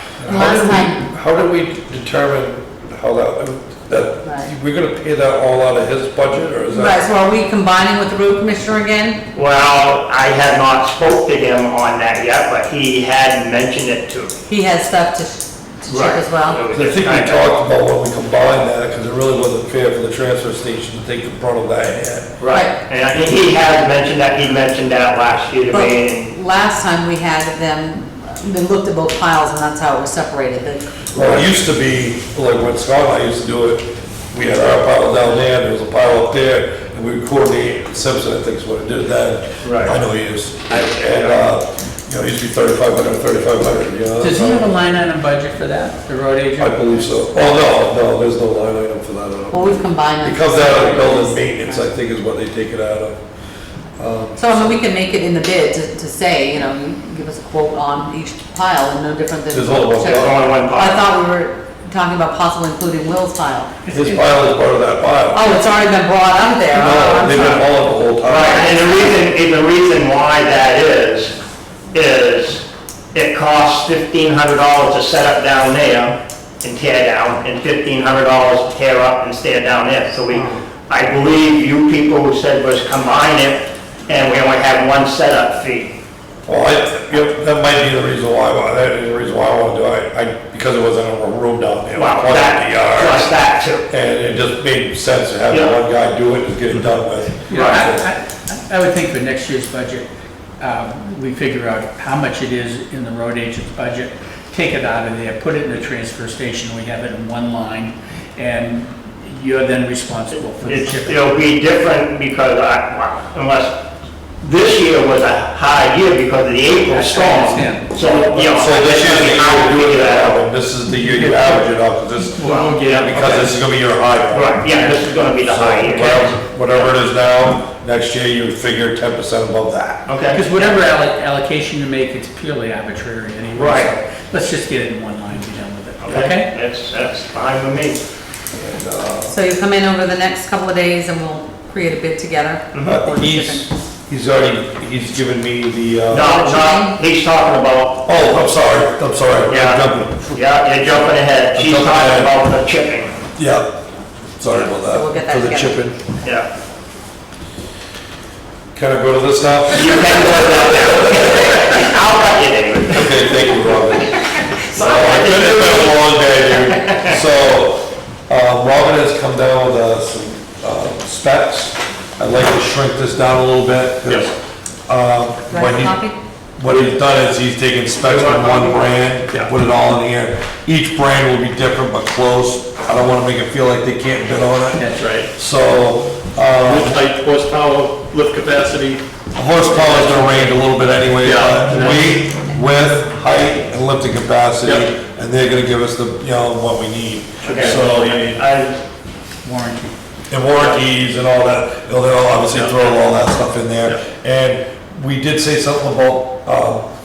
How do Last we- time- How do we determine how that, that, Right. we're gonna pay that all out of his budget, or is Right, that? so are we combining with the road commissioner again? well, I have not spoke to him on that yet, but he had mentioned it to me. He has stuff to sh- to chip as well. It was I think just we kinda- talked about when we combined that, because it really wasn't fair for the transfer station to take the brunt of that yet. Right, Right. and I think he has mentioned that, he mentioned that last year to me, and But last time we had them, they looked at both piles, and that's how it was separated. They- Well, it used to be, like when Scott and I used to do it, we had our pile down there, and there was a pile up there, and we would coordinate, Simpson, I think is what it did then. Right. I know he is. And, uh, you know, it used to be thirty-five hundred, thirty-five hundred, you know? Does he have a line item budget for that, the road I agent? believe so. Oh, no, no, there's no line item for that at all. Well, we've combined them. It comes out of building maintenance, I think is what they take it out of. So, I mean, we can make it in the bid to, to say, you know, you give us a quote on each pile, and no different than. There's only one there's pile. only one I pile. thought we were talking about possibly including Will's pile. His pile is part of that pile. Oh, it's already been brought up there. Oh, Ah, No, I'm they've been sorry. hauling the whole Right, time. and the reason, and the reason why that is, is it costs fifteen hundred dollars to set up down there and tear down, and fifteen hundred dollars to tear up and tear down there, so we, Hmm. I believe you people who said was combine it, and we only have one setup fee. Well, I, yep, that might be the reason why, why- that is the reason why I wanna do it, I, because it wasn't a room down there. it was Well, one in that, the yard. plus that too. And it just made sense to have Yeah. one guy do it and get it done with. You know, I, I, I would think for next year's budget, um, we figure out how much it is in the road agent's budget, take it out of there, put it in the transfer station, we have it in one line, and you're then responsible for the It's- shipping. It'll be different because I, well, unless, this year was a high year because of the April storm. understand. So, you know. So this year's the year you do it that out, and this is the year you average it out, because this, Well, we'll get- because this is gonna be your high point. Right, yeah, this is gonna be the So high year. whatever- Whatever it is now, next year you would figure ten percent above that. Because Okay, whatever alloc- allocation you make, it's purely arbitrary anyway. Right. so Let's just get it in one line, and be done with it, okay, okay? that's, that's fine with me. uh, So you come in over the next couple of days and we'll create a bid together? Uh, Or He's, different. he's already, he's given me the, uh. No, no, he's talking about, Oh, I'm sorry, I'm sorry. I'm Yeah. jumping. yeah, you're jumping ahead, I'm she's jumping talking ahead. about the chipping, Yeah, sorry about that. So we'll get that For the together. chipping. yeah. Can I go to this now? You can go down there. I'll cut you, David. Okay, thank you, Robin. Oh, Oh, So, it's been a long day, dude. So, um, Robin has come down with uh, some um, specs. I'd like to shrink this down a little bit. 'cause, Yes. um, Do I what have a he- copy? What he's done is he's taken specs from one brand, put it all in here. Each brand will be different but close. I don't wanna make it feel like they can't bid on it. That's right. So, um, height, horsepower, lift capacity. Horsepower is gonna range a little bit anyway, Yeah. but weight, width, height, and lifting capacity, Yep. and they're gonna give us the, you know, what we need. Okay. So, I, Warranty. and warranties and all that, they'll, they'll obviously throw all that stuff in there. And we did say something about, um,